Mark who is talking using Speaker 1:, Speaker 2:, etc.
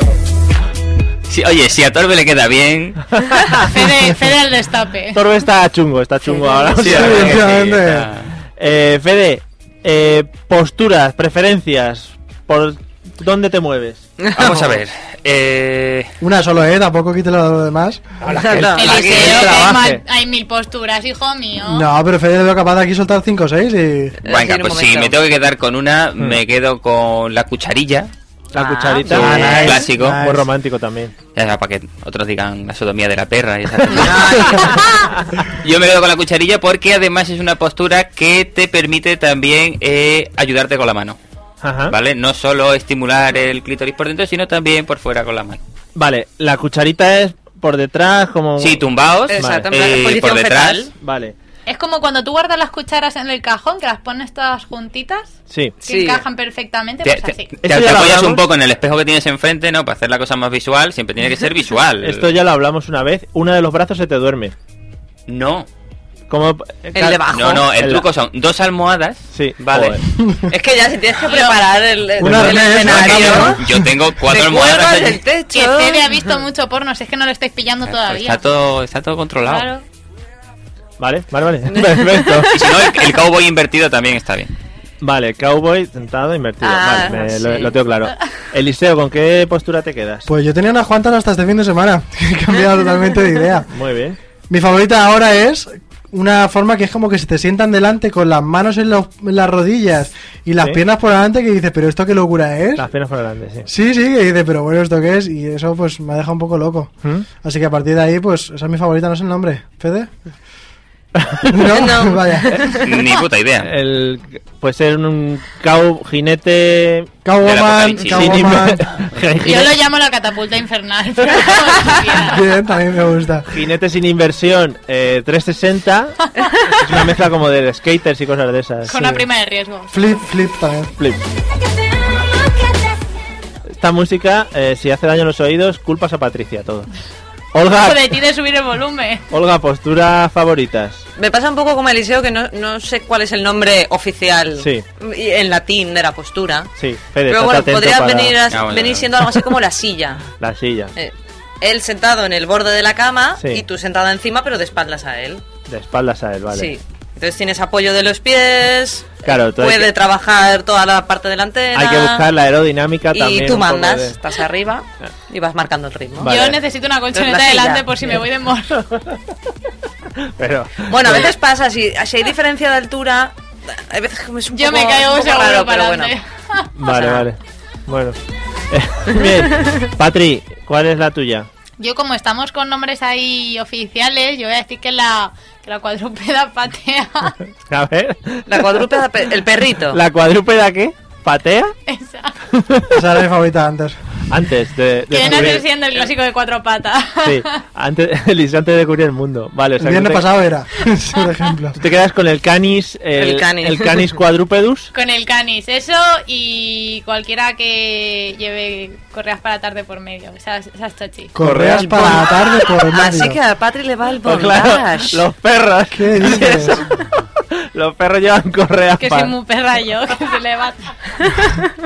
Speaker 1: Sí, oye, si a Torbe le queda bien.
Speaker 2: Ah, Fede, Fede al destape.
Speaker 3: Torbe está chungo, está chungo ahora.
Speaker 1: Sí, la verdad que sí, está-
Speaker 3: Eh, Fede, eh, posturas, preferencias, ¿por dónde te mueves?
Speaker 1: Vamos a ver. Eh,
Speaker 4: Una solo, ¿eh? Tampoco quítelo a los demás.
Speaker 2: Eliseo, que hay,
Speaker 4: trabaje.
Speaker 2: mal- hay mil posturas, hijo mío.
Speaker 4: No, pero Fede le veo capaz de aquí soltar 5 o 6 y...
Speaker 1: venga, pues si me tengo que quedar con una,
Speaker 3: Hmm.
Speaker 1: me quedo con la cucharilla.
Speaker 3: La cucharita,
Speaker 1: Un
Speaker 3: Ah, nice,
Speaker 1: pues, clásico.
Speaker 3: nice. muy romántico también.
Speaker 1: Ya sea, para que otros digan la sodomía de la perra y esas cosas. Yo me quedo con la cucharilla porque además es una postura que te permite también eh, ayudarte con la mano.
Speaker 3: Ajá.
Speaker 1: ¿Vale? No solo estimular el clítoris por dentro, sino también por fuera con la mano.
Speaker 3: Vale, la cucharita es por detrás, como.
Speaker 1: Sí, tumbaos. Exacto, en plan, Eh, posición por detrás. fetal.
Speaker 3: Vale,
Speaker 2: Es como cuando tú guardas las cucharas en el cajón, que las pones todas juntitas,
Speaker 3: sí.
Speaker 2: que encajan perfectamente,
Speaker 1: Te,
Speaker 2: pues
Speaker 1: te-
Speaker 2: así.
Speaker 1: te-
Speaker 3: Esto ya
Speaker 1: te
Speaker 3: lo
Speaker 1: apoyas
Speaker 3: hablamos.
Speaker 1: un poco en el espejo que tienes enfrente, ¿no? Para hacer la cosa más visual, siempre tiene que ser visual.
Speaker 3: Esto ya lo hablamos una vez. Uno de los brazos se te duerme.
Speaker 1: No.
Speaker 3: Como, eh,
Speaker 5: El de abajo.
Speaker 1: No, no, el
Speaker 3: El-
Speaker 1: truco son dos almohadas.
Speaker 3: Sí,
Speaker 1: Vale.
Speaker 3: joder.
Speaker 5: Es que ya si tienes que preparar el, el-
Speaker 3: Una
Speaker 5: el
Speaker 3: red,
Speaker 5: escenario.
Speaker 1: Yo tengo cuatro
Speaker 5: Te
Speaker 1: almohadas.
Speaker 5: cuelgas
Speaker 1: allí.
Speaker 5: del techo.
Speaker 2: Que Fede ha visto mucho porno, si es que no lo estáis pillando
Speaker 1: Está
Speaker 2: todavía.
Speaker 1: todo, está todo controlado.
Speaker 2: Claro.
Speaker 3: Vale, vale, vale. Perfecto.
Speaker 1: Y si no, el, el cowboy invertido también está bien.
Speaker 3: Vale, cowboy sentado invertido.
Speaker 5: Ah,
Speaker 3: vale, me-
Speaker 5: sí.
Speaker 3: lo, lo tengo claro. Eliseo, ¿con qué postura te quedas?
Speaker 4: Pues yo tenía unas cuantas hasta este fin de semana. He cambiado totalmente de idea.
Speaker 3: Muy bien.
Speaker 4: Mi favorita ahora es una forma que es como que se te sientan delante con las manos en, los- en las rodillas y las
Speaker 3: Sí.
Speaker 4: piernas por delante que dices, pero esto qué locura es.
Speaker 3: Las piernas por delante, sí.
Speaker 4: Sí, sí, que dices, pero bueno, esto qué es. Y eso pues me ha dejado un poco loco.
Speaker 3: ¿Mm?
Speaker 4: Así que a partir de ahí, pues esa es mi favorita, no sé el nombre. ¿Fede? No, vaya.
Speaker 1: Ni puta idea.
Speaker 3: El, pues ser un cow, jinete.
Speaker 1: Del
Speaker 4: Cowwoman,
Speaker 1: apocalipsis.
Speaker 3: sin
Speaker 4: Cowwoman.
Speaker 3: in-
Speaker 2: Yo lo
Speaker 3: jinete,
Speaker 2: llamo la catapulta infernal. pero no lo quisiera.
Speaker 4: Bien, también me gusta.
Speaker 3: jinete sin inversión eh, 360. es una mezcla como de skaters y cosas de esas.
Speaker 2: Con una prima de riesgo.
Speaker 4: Flip, flip también.
Speaker 3: Flip. Esta música, eh, si hace daño a los oídos, culpas a Patricia todo. Olga,
Speaker 2: Joder, ti de subir el volumen.
Speaker 3: Olga, posturas favoritas.
Speaker 5: Me pasa un poco como Eliseo que no, no sé cuál es el nombre oficial
Speaker 3: Sí.
Speaker 5: y- en latín de la postura.
Speaker 3: Sí, Fede,
Speaker 5: Pero
Speaker 3: estate
Speaker 5: bueno,
Speaker 3: atento
Speaker 5: podría
Speaker 3: para
Speaker 5: venir, a-
Speaker 1: Ah, bueno,
Speaker 5: venir
Speaker 1: bueno.
Speaker 5: siendo algo así como la silla.
Speaker 3: la silla.
Speaker 5: Eh, él sentado en el borde de la cama
Speaker 3: Sí.
Speaker 5: y tú sentada encima pero de espaldas a él.
Speaker 3: De espaldas a él, vale.
Speaker 5: Sí. Entonces tienes apoyo de los pies,
Speaker 3: Claro, todo hay
Speaker 5: puede
Speaker 3: que-
Speaker 5: trabajar toda la parte delantera.
Speaker 3: Hay que buscar la aerodinámica también.
Speaker 5: Y
Speaker 3: un
Speaker 5: tú
Speaker 3: poco
Speaker 5: mandas,
Speaker 3: de- Ah.
Speaker 5: estás arriba y vas marcando el ritmo.
Speaker 3: Vale.
Speaker 2: Yo necesito una colchoneta
Speaker 5: La silla.
Speaker 2: delante por si me voy de morro.
Speaker 3: Pero,
Speaker 5: Bueno, a veces pasa, si, si hay diferencia de altura, hay veces que es un
Speaker 2: Yo
Speaker 5: poco-
Speaker 2: me caigo
Speaker 5: un poco
Speaker 2: seguro
Speaker 5: raro,
Speaker 2: para
Speaker 5: pero bueno.
Speaker 2: adelante.
Speaker 3: vale,
Speaker 5: sea-
Speaker 3: vale. Bueno. Bien. Patri, ¿cuál es la tuya?
Speaker 2: Yo como estamos con nombres ahí oficiales, yo voy a decir que la, que la cuadrúpeda patea.
Speaker 3: A ver.
Speaker 5: La cuadrúpeda, pe- el perrito.
Speaker 3: ¿La cuadrúpeda qué? ¿Patea?
Speaker 2: Esa.
Speaker 4: Esa era mi favorita antes.
Speaker 3: Antes de. de
Speaker 2: Que viene a
Speaker 3: descubrir-
Speaker 2: ser siendo el clásico de cuatro patas.
Speaker 3: Sí, antes, Eliseo, antes de descubrir el mundo. Vale, o
Speaker 4: El
Speaker 3: sea, que
Speaker 4: viernes
Speaker 3: tú te-
Speaker 4: pasado era, por ejemplo.
Speaker 3: Tú te quedas con el canis. El,
Speaker 5: El canis.
Speaker 3: el canis cuadrúpedus.
Speaker 2: Con el canis, eso y cualquiera que lleve correas para tarde por medio. Esas, esas chochis.
Speaker 4: Correas para la tarde por medio.
Speaker 5: Así que a Patri le va el
Speaker 1: Oh,
Speaker 3: Pues
Speaker 5: bondage.
Speaker 3: claro, los perros.
Speaker 4: ¿Qué dices?
Speaker 3: Los perros llevan correas
Speaker 2: Que
Speaker 3: para-
Speaker 2: soy muy perra yo, que se le va.